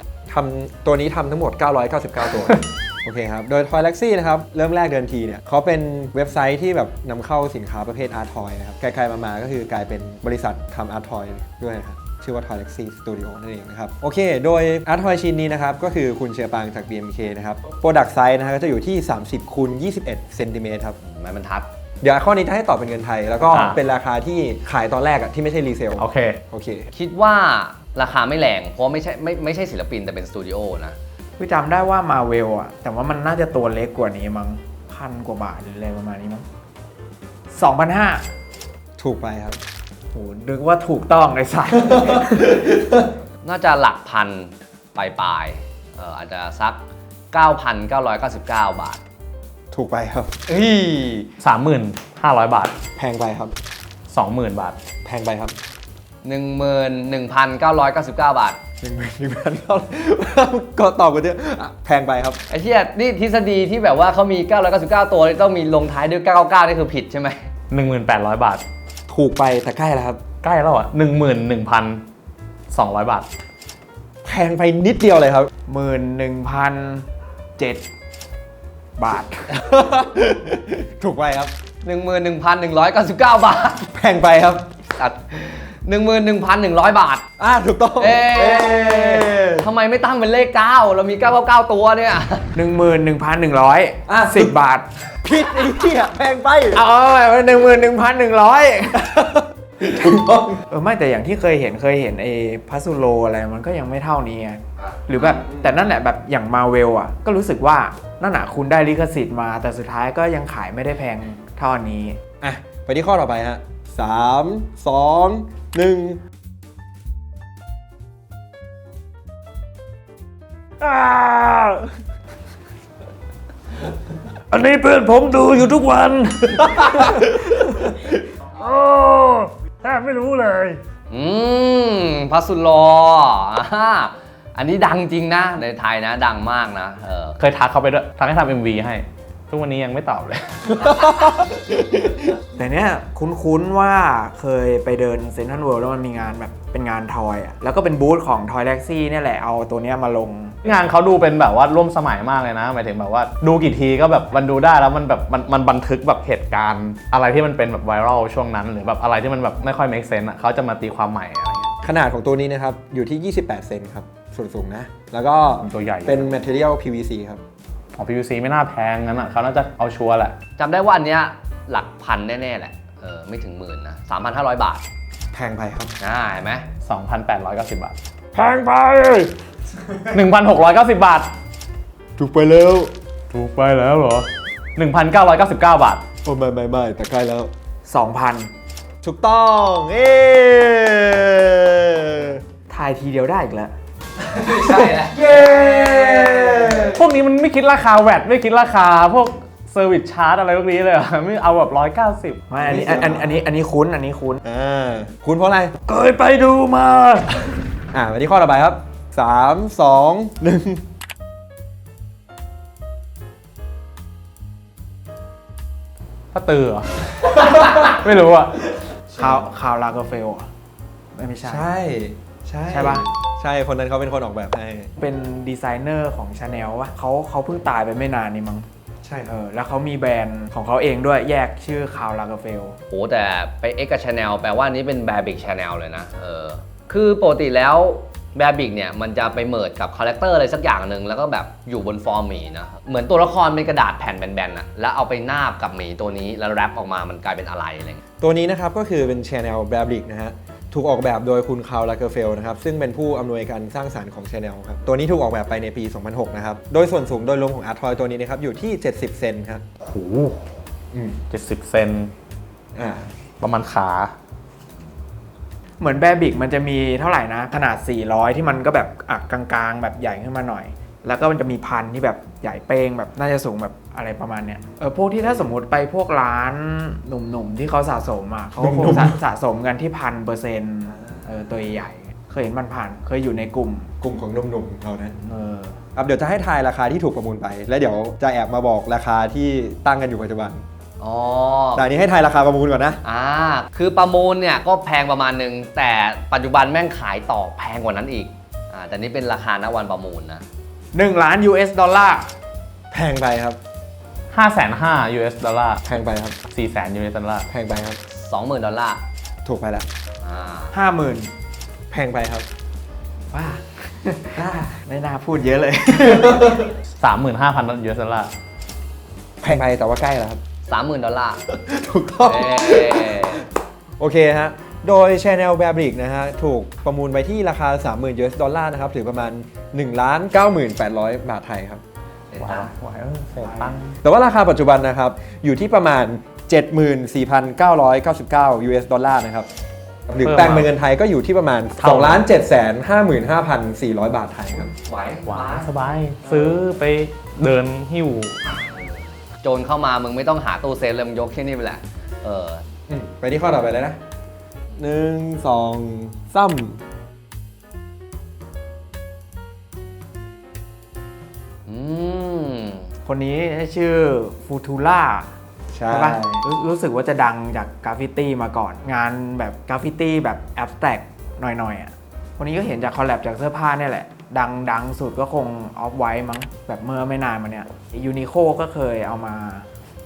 ทำตัวนี้ทำทั้งหมด 999 ตัว โอเคครับ โดย Toy l e x y นะครับ เริ่มแรกเดินทีเนี่ยเขาเป็นเว็บไซต์ที่แบบนำเข้าสินค้าประเภท Art Toy นะครับไกลๆมาๆก็คือกลายเป็นบริษัททำ Art Toy ด้วยนะครับ ชื่อว่า Toy l e x y Studio นั่นเองนะครับ โอเค โดย Art Toy ชิ้นนี้นะครับ ก็คือคุณเชียร์ปางจาก BMK นะครับ Product Size นะฮะก็จะอยู่ที่ 30คูณ21เซนติเมตรครับ ไม้บรรทัด เดี๋ยวข้อนี้จะให้ตอบเป็นเงินไทย แล้วก็อ่า เป็นราคาที่ขายตอนแรกอะที่ไม่ใช่รีเซลโอเค โอเค คิดว่าราคาไม่แรงเพราะไม่ใช่ไม่ไม่ใช่ศิลปินแต่เป็นสตูดิโอนะพี่จำได้ว่ามาเวลอะแต่ว่ามันน่าจะตัวเล็กกว่านี้มั้งพันกว่าบาทหรืออะไรประมาณนี้มั้งสองพันห้าถูกไปครับ โหนึกว่าถูกต้องไอ้สัส น่าจะหลักพันปลายปลายๆเอออาจจะสัก 9,999 บาทถูกไปครับ เฮ้ย3,500บาทแพงไปครับ20,000บาท แพงไปครับ11,999 บาท หนึ่งหมื่นหนึ่งพันเท่าไหร่ก็ตอบกันเถอะอะแพงไปครับ ไอ้เชี่ยนี่ทฤษฎีที่แบบว่าเขามี 999 ตัวต้องมีลงท้ายด้วย 999นี่คือผิดใช่ไหม18,000บาท ถูกไปแต่ใกล้แล้วครับ ใกล้แล้วอะ11,200บาท แพงไปนิดเดียวเลยครับ หมื่นหนึ่งพันเจ็ดบาท ถูกไปครับ11,199บาทแพงไปครับ ตัด11,100บาท อ่าถูกต้อง เอ๊ะเอ๊ะ ทำไมไม่ตั้งเป็นเลข 9 เรามี 999 ตัวเนี่ย หนึ่งหมื่นหนึ่งพันหนึ่งร้อยอะ สิบบาท ผิดไอ้เหี้ยแพงไป เอาเอาหนึ่งหมื่นหนึ่งพันหนึ่งร้อยถูกต้อง เออไม่แต่อย่างที่เคยเห็นเคยเห็นไอ้พัสโลอะไรมันก็ยังไม่เท่านี้ไงหรือแบบแต่นั่นแหละแบบอย่างมาเวลอะ ก็รู้สึกว่านั่นอะคุณได้ลิขสิทธิ์มา แต่สุดท้ายก็ยังขายไม่ได้แพงเท่าอันนี้ อะ ไปที่ข้อต่อไปฮะสามสองหนึ่ง อันนี้เพื่อนผมดูอยู่ทุกวัน โอ้แทบไม่รู้เลย อืมพัสุโลอ่าอันนี้ดังจริงนะ ในไทยนะ ดังมากนะเออเคยทักเขาไปด้วยทักให้ทำ MV ให้ ทุกวันนี้ยังไม่ตอบเลย แต่เนี้ยคุ้นๆว่าเคยไปเดินเซนทรัลเวิลด์แล้วมันมีงานแบบเป็นงานทอยอะแล้วก็เป็นบูธของทอยแล็กซี่เนี่ยแหละเอาตัวเนี้ยมาลง งานเขาดูเป็นแบบว่าร่วมสมัยมากเลยนะหมายถึงแบบว่าดูกี่ทีก็แบบมันดูได้แล้วมันแบบมันมันบันทึกแบบเหตุการณ์ อะไรที่มันเป็นแบบไวรัลช่วงนั้น หรือแบบอะไรที่มันแบบไม่ค่อย make sense อะเขาจะมาตีความใหม่อะไรเงี้ย ขนาดของตัวนี้นะครับ อยู่ที่ 28 เซนครับส่วนสูงนะ แล้วก็ตัวใหญ่ เป็น material PVC ครับ ของ PVC ไม่น่าแพงงั้นอะเขาน่าจะเอาชัวร์แหละจำได้ว่าอันเนี้ยหลักพันแน่ๆแหละเออไม่ถึงหมื่นนะ3,500 บาทแพงไปครับอ่าเห็นไหม2,890 บาท แพงไป 1,690 บาท ถูกไปแล้ว ถูกไปแล้วเหรอ 1,999 บาท โอ้ไม่ไม่ไม่แต่ใกล้แล้ว 2,000 ถูกต้อง เอ๊ทายทีเดียวได้อีกแล้ว ใช่แหละเย้พวกนี้มันไม่คิดราคาแวดไม่คิดราคาพวกเซอร์วิสชาร์จอะไรพวกนี้เลยเหรอไม่เอาแบบ190ไม่อันนี้อันอันอันนี้อันนี้คุ้นอันนี้คุ้นอ่าคุณเพราะอะไรเคยไปดูมา อ่าไปที่ข้อต่อไปครับ3 2 1ป้าตือเหรอ ไม่รู้อะข่าวข่าวลาเกอร์เฟลอะไม่ไม่ใช่ ใช่ ใช่ ใช่ปะ ใช่คนนั้นเขาเป็นคนออกแบบให้ เป็นดีไซเนอร์ของชาแนลวะเขาเขาเพิ่งตายไปไม่นานนี่มั้งใช่คเอรับอแล้วเขามีแบรนด์ของเขาเองด้วยแยกชื่อข่าวลาเกอร์เฟล โอ้แต่ไปเอ็กกับชาแนลแปลว่าอันนี้เป็นแบบิกชาแนลเลยนะเออคือปกติแล้วแบบิกเนี่ย มันจะไปเมิร์ดกับคาแรคเตอร์อะไรสักอย่างหนึ่งแล้วก็แบบอยู่บนฟอร์มหมีนะ เหมือนตัวละครเป็นกระดาษแผ่นแบนๆอะแล้วเอาไปนาบกับหมีตัวนี้แล้วแรปออกมามันกลายเป็นอะไรอะไรเงี้ยตัวนี้นะครับก็คือเป็นชแนลแบบลิกนะฮะ ถูกออกแบบโดยคุณคาร์ลลาเกอร์เฟลนะครับซึ่งเป็นผู้อำนวยการสร้างสารรค์ของชแนลครับตัวนี้ถูกออกแบบไปในปี 2006 นะครับ โดยส่วนสูงโดยรวมของอาร์ทอยตัวนี้นะครับอยู่ที่ 70 เซนครับโหอืมเจ็ดสิบเซนอ่าประมาณขา เหมือนแบบิกมันจะมีเท่าไหร่นะ ขนาด 400 ที่มันก็แบบอะกลางๆ แบบใหญ่ขึ้นมาหน่อย แล้วก็มันจะมีพันที่แบบใหญ่เป้งแบบน่าจะสูงแบบ อะไรประมาณเนี้ยเออพวกที่ถ้าสมมติไปพวกร้านหนุ่มๆ ที่เขาสะสมอะเขาก็คงสะสะสมกันที่พันเปอร์เซ็นต์เออตัวใหญ่ๆเคยเห็นมันผ่านเคยอยู่ในกลุ่มกลุ่มของหนุ่มๆของเขานะเออครับเดี๋ยวจะให้ทายราคาที่ถูกประมูลไป แล้วเดี๋ยวจะแอบมาบอกราคาที่ตั้งกันอยู่ปัจจุบันอ๋อแต่อันนี้ให้ทายราคาประมูลก่อนนะอ่าคือประมูลเนี่ยก็แพงประมาณนึงแต่ปัจจุบันแม่งขายต่อแพงกว่านั้นอีกอ่าแต่นี่เป็นราคาณวันประมูลนะ1ล้าน US ดอลลาร์แพงไปครับ 5 5 0 0 0 US ดอลลาร์แพงไปครับ 4 0 0 0 0 US ดอลลาร์แพงไปครับ20,000ดอลลาร์ถูกไปแล้วอ่า50,000แพงไปครับว้าไม่น่าพูดเยอะเลย 35,000 US ดอลลาร์แพงไปแต่ว่าใกล้แล้วครับ30,000ดอลลาร์ถูกต้อง เอ้ยโอเคฮะ โดย Channel b a b r i c นะฮะ ถูกประมูลไปที่ราคา 30,000 US ดอลลาร์นะครับ หรือประมาณ1ล้าน98,000 บาทไทยครับ ว้าวว้าวเออเศษตังค์แต่ว่าราคาปัจจุบันนะครับ อยู่ที่ประมาณ 74,999 US ดอลลาร์นะครับหรือแปลงเป็นเงินไทยก็อยู่ที่ประมาณ2ล้าน755,400 บาทไทยครับ ไหวว้าวสบาย ซื้อไปเดินหิ้ว โจรเข้ามามึงไม่ต้องหาตู้เซฟเลยมึงยกแค่นี้ไปแหละ เอออืมไปที่ข้อต่อไปเลยนะหนึ่งสองสามอืม คนนี้ชื่อฟูทูล่าใช่ปะรู้รู้สึกว่าจะดังจากกราฟฟิตี้มาก่อน งานแบบกราฟฟิตี้แบบแอบสแต็กหน่อยๆอะวันนี้ก็เห็นจากคอลแลบจากเสื้อผ้าเนี่ยแหละ ดังดังสุดก็คงออฟไว้มั้ง แบบเมื่อไม่นานมาเนี่ยยูนิโคก็เคยเอามา